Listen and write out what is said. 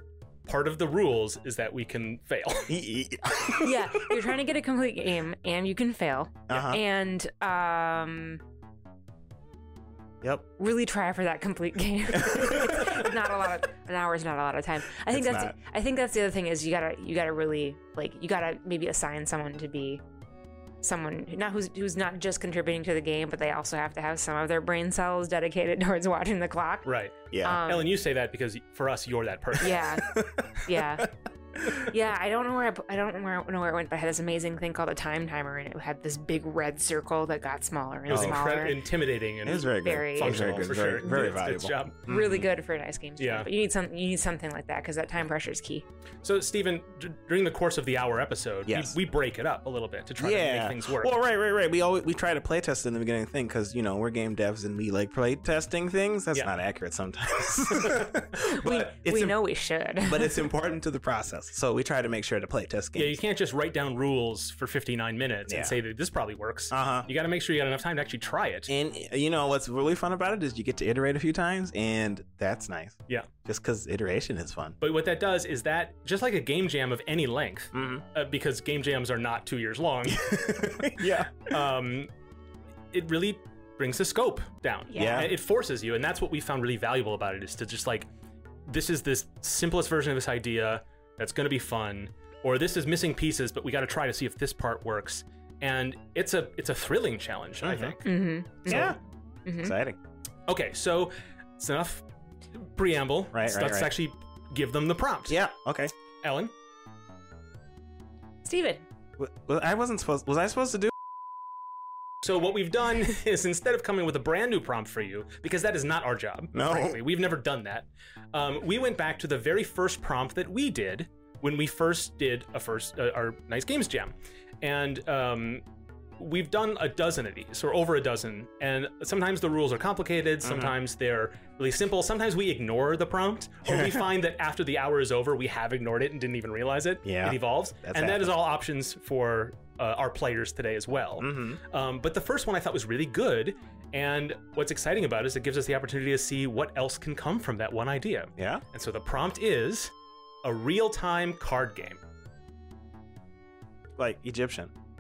part of the rules is that we can fail. Yeah. You're trying to get a complete game and you can fail. uh huh. And um Yep. really try for that complete game. it's not a lot of an hour is not a lot of time. I think It's that's not. I think that's the other thing is you gotta you gotta really like you gotta maybe assign someone to be someone who- not who's who's not just contributing to the game, but they also have to have some of their brain cells dedicated towards watching the clock. right. Yeah. Um, Ellen, you say that because for us, you're that person. Yeah, yeah, yeah. I don't know where I, I don't know where, know where it went, but I had this amazing thing called a time timer, and it had this big red circle that got smaller and It was smaller. incredible, intimidating, and it was very good. Very- It was very functional good. for Very, sure. very It's- valuable. it's job. really Mhm. good for a nice game. jam, Yeah. but you need some you need something like that because that time pressure is key. So, Stephen, d- during the course of the hour episode, Yes. we, we break it up a little bit to try to make things work. Well, right, right, right. We always we try to play test in the beginning thing because you know we're game devs and we like play testing things. That's Yeah. not accurate sometimes. We, but it's we im- know we should. but it's important to the process. So we try to make sure to play test games. yeah, you can't just write down rules for 59 minutes Yeah. and say that this probably works. Uh huh. You got to make sure you got enough time to actually try it. And you know what's really fun about it is you get to iterate a few times, and that's nice. Yeah. Just because iteration is fun. But what that does is that, just like a game jam of any length, Mm-hmm. uh, because game jams are not two years long, yeah. um, it really brings the scope down. Yeah. It forces you, and that's what we found really valuable about it is to just like, this is this simplest version of this idea that's going to be fun, or this is missing pieces, but we got to try to see if this part works. And it's a it's a thrilling challenge, I Mhm. think. mm-hmm. Yeah. Mhm. Exciting. Okay, so it's enough preamble. Right, let's, right, let's right. actually give them the prompt. Yeah. Okay. Ellen. Steven. W- Well, I wasn't supposed. Was I supposed to do? So what we've done is instead of coming with a brand new prompt for you, because that is not our job. No. frankly, we've never done that. Um, we went back to the very first prompt that we did when we first did a first uh, our nice games jam, and um, we've done a dozen of these or over a dozen. And sometimes the rules are complicated, Mm-hmm. sometimes they're really simple. Sometimes we ignore the prompt, or we find that after the hour is over, we have ignored it and didn't even realize it. Yeah, it evolves, that's and that is all options for uh, our players today as well. Mm-hmm. Um, but the first one I thought was really good. And what's exciting about it is it gives us the opportunity to see what else can come from that one idea. Yeah. And so the prompt is a real time card game. Like Egyptian.